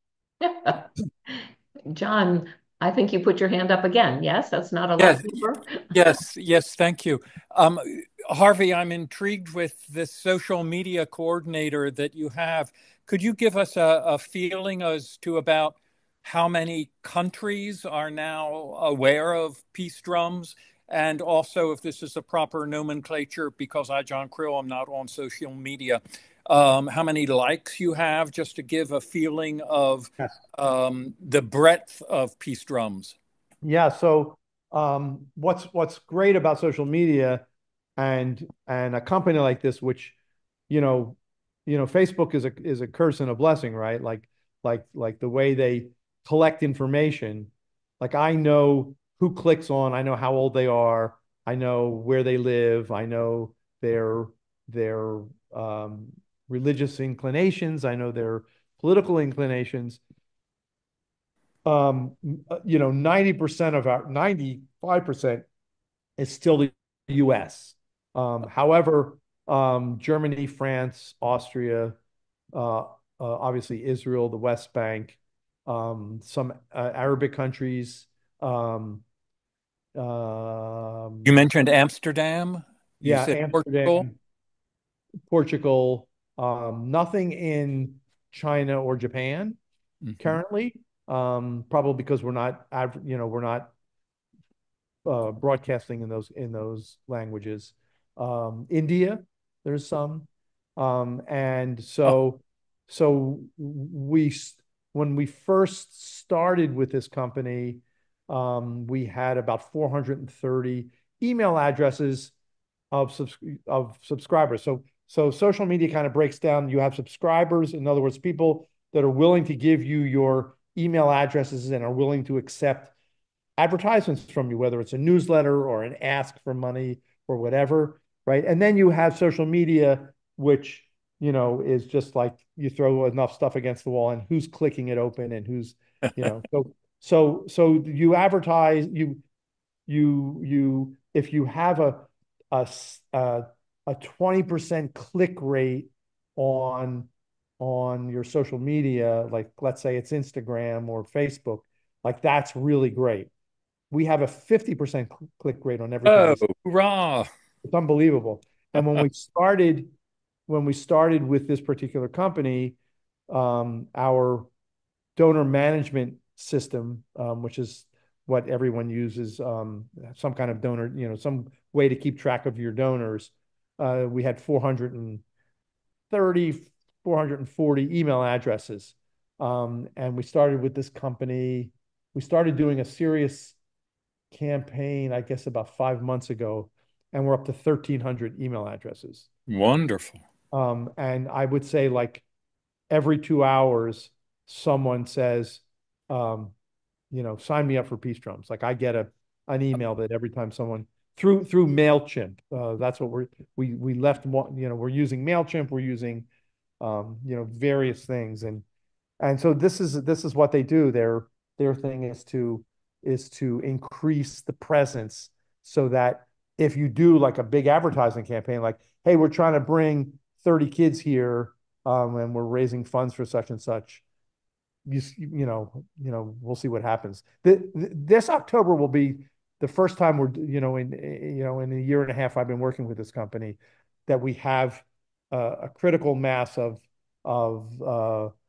John, I think you put your hand up again. Yes, that's not a yes, yes, yes. Thank you, um, Harvey. I'm intrigued with this social media coordinator that you have. Could you give us a, a feeling as to about how many countries are now aware of peace drums? And also, if this is a proper nomenclature, because I, John Krill, am not on social media, um, how many likes you have, just to give a feeling of um, the breadth of peace drums. Yeah. So um, what's what's great about social media and and a company like this, which you know, you know, Facebook is a is a curse and a blessing, right? Like like like the way they collect information. Like I know who clicks on, I know how old they are, I know where they live, I know their their um, religious inclinations. I know their political inclinations. Um, you know, 90% of our 95% is still the US. Um, however, um, Germany, France, Austria, uh, uh, obviously Israel, the West Bank, um, some uh, Arabic countries. Um, um, you mentioned Amsterdam. You yeah, Amsterdam, Portugal. Portugal um, nothing in China or Japan mm-hmm. currently, um, probably because we're not, you know, we're not uh, broadcasting in those in those languages. Um, India, there's some, um, and so oh. so we when we first started with this company, um, we had about 430 email addresses of subs- of subscribers. So so social media kind of breaks down. You have subscribers, in other words, people that are willing to give you your email addresses and are willing to accept advertisements from you, whether it's a newsletter or an ask for money or whatever, right? And then you have social media, which you know is just like you throw enough stuff against the wall and who's clicking it open and who's you know so so so you advertise you you you if you have a a a, a 20% click rate on on your social media, like let's say it's Instagram or Facebook, like that's really great. We have a 50% click rate on everything. Oh, raw. It's unbelievable. And when we started, when we started with this particular company, um, our donor management system, um, which is what everyone uses, um, some kind of donor, you know, some way to keep track of your donors. Uh, we had 430, 440 email addresses. Um, and we started with this company. We started doing a serious campaign, I guess, about five months ago, and we're up to 1,300 email addresses. Wonderful. Um, and I would say, like, every two hours, someone says, um, you know, sign me up for Peace Drums. Like, I get a an email that every time someone through through Mailchimp, uh, that's what we're we we left. You know, we're using Mailchimp. We're using, um, you know, various things, and and so this is this is what they do. Their their thing is to is to increase the presence so that if you do like a big advertising campaign, like, hey, we're trying to bring 30 kids here um, and we're raising funds for such and such, you, you know, you know, we'll see what happens. The, this October will be the first time we're, you know, in, you know, in a year and a half I've been working with this company that we have a critical mass of, of, uh,